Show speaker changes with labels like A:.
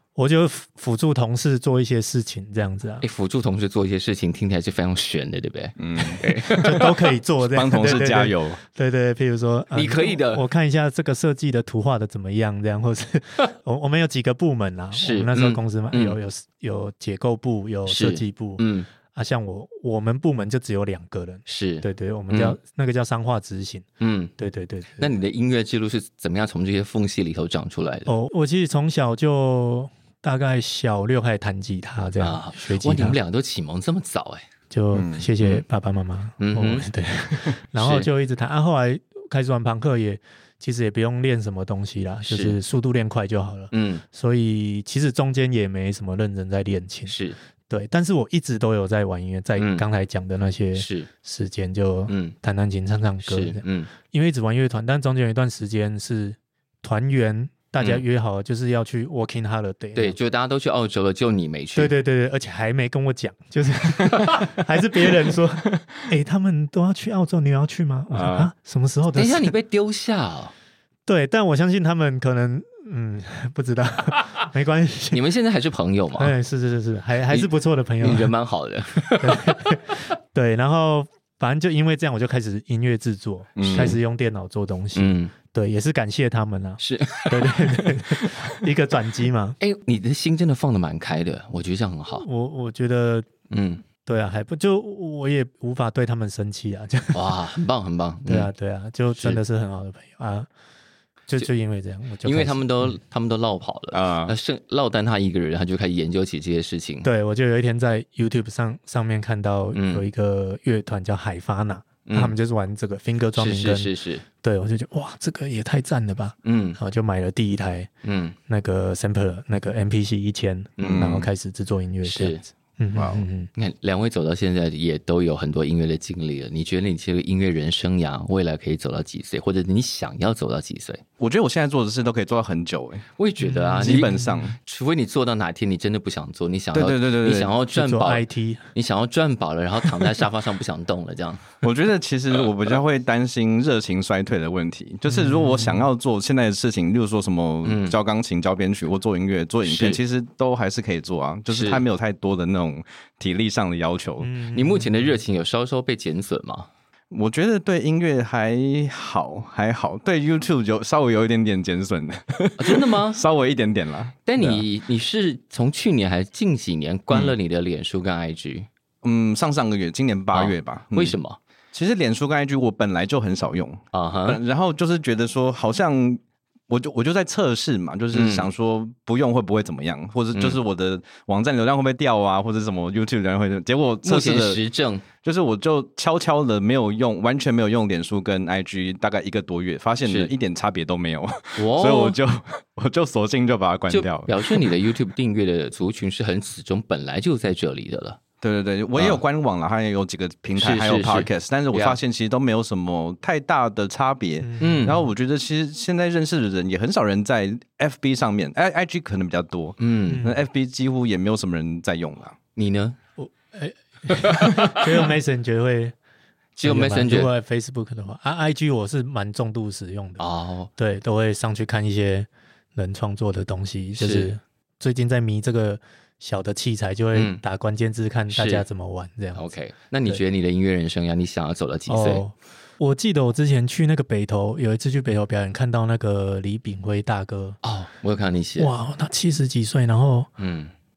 A: 我就辅辅助同事做一些事情这样子啊
B: 哎，，辅助同事做一些事情，听起来是非常悬的，对不对？
C: 嗯，
A: 就都可以做这样。
C: 帮同
A: 对
C: 事
A: 对
C: 加
A: 对
C: 油。
A: 对对，譬如说，呃
B: 你可以的
A: 我我看一下这个设计的图画的怎么样，这 样，或是我我们有几个部门啊，
B: 是
A: 我们那时候
B: 嗯
A: 公司嘛，
B: 嗯
A: 有有有解构部，有
B: 是
A: 设计部，
B: 嗯，
A: 啊，像我我们部门就只有两个人，
B: 是，
A: 对对，我们叫、那个叫商化执行，
B: 嗯。
A: 对对对对
B: 那你的音乐之路是怎么样从这些缝隙里头长出来的？
A: 哦，我其实从小就大概小六开始弹吉他，这样、
B: 啊
A: 学吉
B: 哇，
A: 他，
B: 你们两个都启蒙这么早哎、
A: 就
C: 嗯
A: 谢谢爸爸妈妈，
B: 嗯
A: 哦
B: 哼
A: 对，然后
B: 是
A: 就一直弹，啊，后来开始玩朋克也其实也不用练什么东西啦，就是是速度练快就好了。
B: 嗯，
A: 所以其实中间也没什么认真在练琴，
B: 是
A: 对。但是我一直都有在玩音乐，在
B: 嗯
A: 刚才讲的那些
B: 是，
A: 时间就
B: 嗯，
A: 弹弹琴、唱唱歌这
B: 是
A: 样，
B: 嗯
A: 因为一直玩乐团，但中间有一段时间是团员大
B: 嗯
A: 家约好就是要去 working holiday，
B: 对，就大家都去澳洲了，就你没去，
A: 对对对对，而且还没跟我讲，就是 还是别人说，哎、他们都要去澳洲，你也要去吗？我说
C: 啊
A: 啊，什么时候的
B: 等一
A: 事？
B: 下，你被丢下、哦，
A: 对，但我相信他们可能，嗯，不知道，没关系。
B: 你们现在还是朋友吗？
A: 哎，是是是是，还还
B: 你
A: 是不错的朋友啊
B: 你。人蛮好的，
A: 对，然后反正就因为这样，我就开始音乐制作，
C: 嗯
A: 开始用电脑做东西。
B: 嗯，。
A: 对，也是感谢他们啦
B: 是。
A: 对对对对，一个转机嘛。
B: 哎、你的心真的放的蛮开的，我觉得这样很好。
A: 我我觉得，
B: 嗯，
A: 对啊，还不就我也无法对他们生气啊，就
B: 哇，很棒，很棒。
A: 对啊
B: 嗯，，
A: 对啊，就是真的是很好的朋友啊。就就因为这样，我就
B: 因为
A: 开始嗯
B: 他们都、他们都落跑了，
C: 啊
B: 那呃剩落单他一个人，他就开始研究起这些事情。，
A: 对我就有一天在 YouTube 上上面看到
B: 嗯
A: 有一个乐团叫海发娜，
B: 嗯
A: 他们就是玩这个 finger
B: 是
A: drumming
B: 是
A: 跟
B: 是是，
A: 对我就觉得哇，这个也太赞了吧！
B: 嗯
A: 然后就买了第一台
B: 嗯，
A: 那个 sampler 那个 MPC 一千，
B: 嗯
A: 然后开始制作音乐
B: 是
A: 这样子。嗯
C: 哇哦
A: 嗯嗯，
B: 你看两位走到现在也都有很多音乐的经历了，你觉得你这个音乐人生涯未来可以走到几岁，或者你想要走到几岁？
C: 我觉得我现在做的事都可以做到很久哎，
B: 我也觉得啊，
C: 基
B: 你
C: 本上
B: 除非你做到哪一天你真的不想做，你想要
C: 对对对对对
B: 你想要
A: 嗯去
B: 赚
A: 做
B: 饱，
A: IT，
B: 你想要赚饱了，然后躺在沙发上不想动了， 这样
C: 我觉得其实我比较会担心热情衰退的问题，就是如果我想要做现在的事情，例如说什么教钢琴、教编曲或做音乐、做影片，
B: 是
C: 其实都还是可以做啊，就是
B: 是
C: 它没有太多的那种体力上的要求。
A: 嗯
B: 你目前的热情有稍稍被减损吗？
C: 我觉得对音乐还好，还好，对 YouTube 有稍微有一点点减损 的，
B: 啊真的 吗？
C: 稍微一点点啦。
B: 但
C: 啊
B: 你你是从去年还近几年关了你的脸书跟 IG，、
C: 嗯，上上个月，今年八月吧。
B: 为
C: 么？
B: 什么？
C: 其实脸书跟 IG 我本来就很少用，
B: 啊哈，
C: 嗯，然后就是觉得说，好像我就我就在测试嘛，
B: 嗯
C: 就是想说不用会不会怎么样，或者就是我的网站流量会不会掉啊，或者什么 YouTube 流量会不会，结果测
B: 目
C: 试
B: 前
C: 的，
B: 实证
C: 就是我就悄悄的没有用，完全没有用脸书跟 IG，大概一个多月，发现
B: 是
C: 一点差别都没有，
B: 哦，
C: 所以我就我就索性就把它关
B: 就
C: 掉了。
B: 表示你的 YouTube 订阅的族群是很死忠，本来就在这里的了。
C: 对对对，我也有官网了，它也有几个平台，
B: 嗯是
C: 还有
B: 是是
C: Podcast，但是我
B: Yeah
C: 发现其实都没有什么太大的差别。
B: 嗯，
C: 然后我觉得其实现在认识的人也很少人在 FB 上面，I I G 可能比较多，
B: 嗯，
C: 那 FB 几乎也没有什么人在用了。
B: 你呢？
A: 只有 Messenger 会，
B: 只有
A: 吧如
B: Messenger
A: 果 Facebook 的话，啊 IG 我是蛮重度使用的。
B: 哦，
A: 对，都会上去看一些人创作的东西，就是是最近在迷这个小的器材，就会
B: 嗯
A: 打关键字看大家
B: 是
A: 怎么玩这样。
B: OK，那你觉得你的音乐人生涯，你想要走到几岁？
A: 哦，我记得我之前去那个北投，有一次去北投表演，看到那个李炳辉大哥，
B: 哦，我有看到你写，
A: 哇，他七十几岁，然后
B: 嗯，